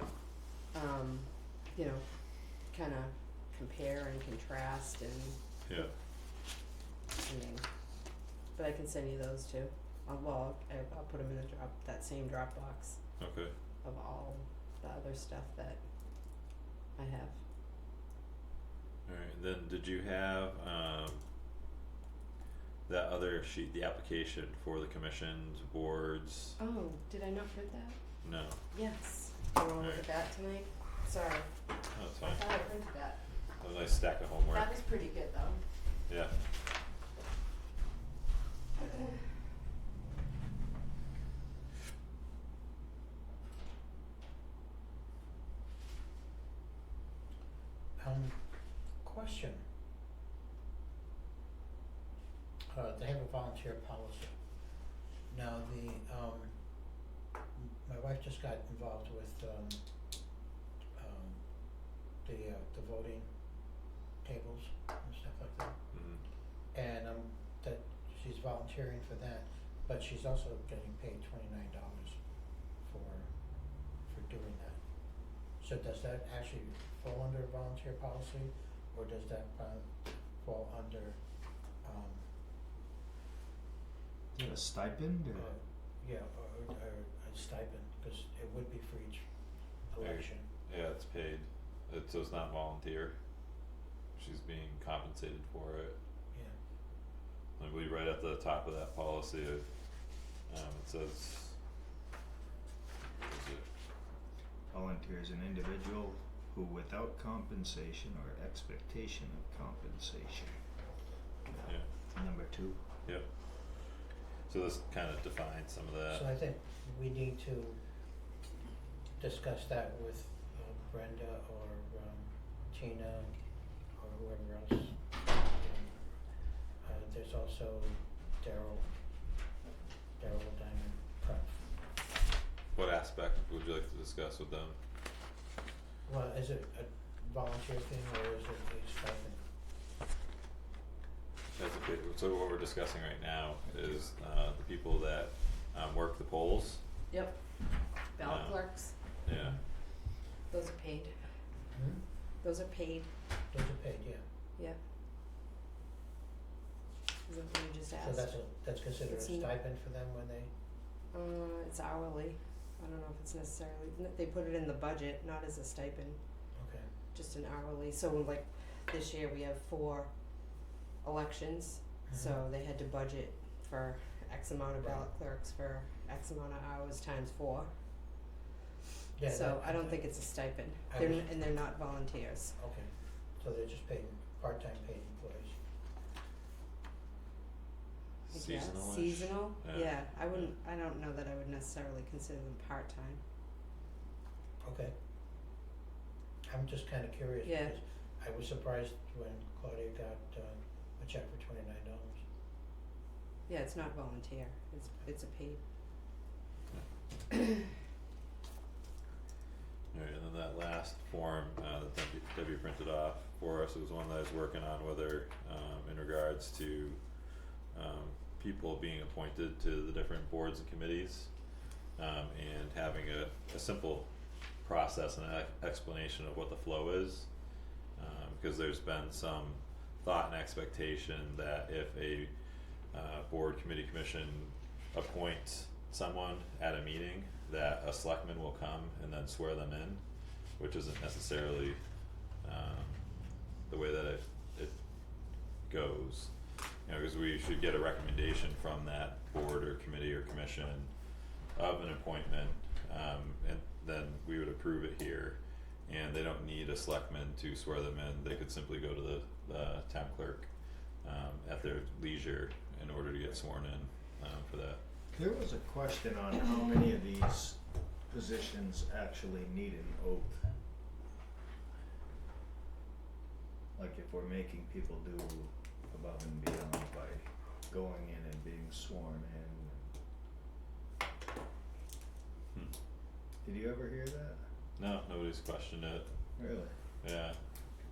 um, you know, kinda compare and contrast and yeah, meeting. But I can send you those too. I'll, well, I'll, I'll put them in the drop, that same Dropbox okay, of all the other stuff that I have. alright, and then did you have, um, that other sheet, the application for the commissions, boards, Oh, did I not print that? no, Yes. You wanna look at Alright. that tonight? Sorry, that's I fine, thought I printed that. a nice stack of homework, That was pretty good though. yeah. Um, question. Uh, they have a volunteer policy. Now, the, um, m- my wife just got involved with, um, um, the, uh, the voting tables and stuff like that. Mhm. And, um, that, she's volunteering for that, but she's also getting paid twenty-nine dollars for, for doing that. So does that actually fall under volunteer policy, or does that uh, fall under, um, Get a stipend uh, or yeah, or, or a stipend, cause it would be for each There. election, Yeah, it's paid, it, so it's not volunteer, she's being compensated for it, yeah. I believe right at the top of that policy, it, um, it says. is it volunteer is an individual who without compensation or expectation of compensation. Number two. So this kind of defines some of So that. I think we need to discuss that with uh, Brenda or um, Tina or whoever else. Um, Uh, there's also Daryl, Daryl Diamond Prep. What aspect would you like to discuss with them? Well, is it a volunteer thing or is it a stipend? As a bit- so what we're discussing right now is uh, the people that um, work the polls. Yep. Ballot Yeah. clerks, Yeah. those are paid, Hmm? those are paid, Those are paid, yeah. yeah. Is that what you just So asked? that's a, that's considered a It's n- stipend for them when they, Uh, it's hourly, I don't know if it's necessarily, n- they put it in the budget, not as a stipend. okay, just an hourly, so like this year we have four elections, Mm-hmm. so they had to budget for X amount of ballot clerks for X amount of hours times four. yeah, So that- I don't think it's a stipend, I they're, was- n- and they're not volunteers, Okay, so they're just paid, part-time paid employees. I guess. Seasonal. Seasonal, Yeah. yeah, I wouldn't, I don't know that I would necessarily consider them part-time, Okay. I'm just kinda curious Yeah. because I was surprised when Claudia got uh a check for twenty nine dollars. yeah, it's not volunteer, it's, it's a paid, Alright, and then that last form uh, that Debbie, Debbie printed off for us was one that I was working on with her um, in regards to um, people being appointed to the different boards and committees um, and having a, a simple process and an e- explanation of what the flow is. Um, because there's been some thought and expectation that if a uh, board, committee, commission appoints someone at a meeting, that a selectman will come and then swear them in, which isn't necessarily um, the way that it, it goes. You know, because we should get a recommendation from that board or committee or commission of an appointment, um, and then we would approve it here. And they don't need a selectman to swear them in, they could simply go to the, the town clerk, um, at their leisure in order to get sworn in, um, for that. There was a question on how many of these positions actually need an oath. Like if we're making people do above and beyond by going in and being sworn in. Hmm. Did you ever hear that? No, nobody's questioned it, Really? Hmm. yeah.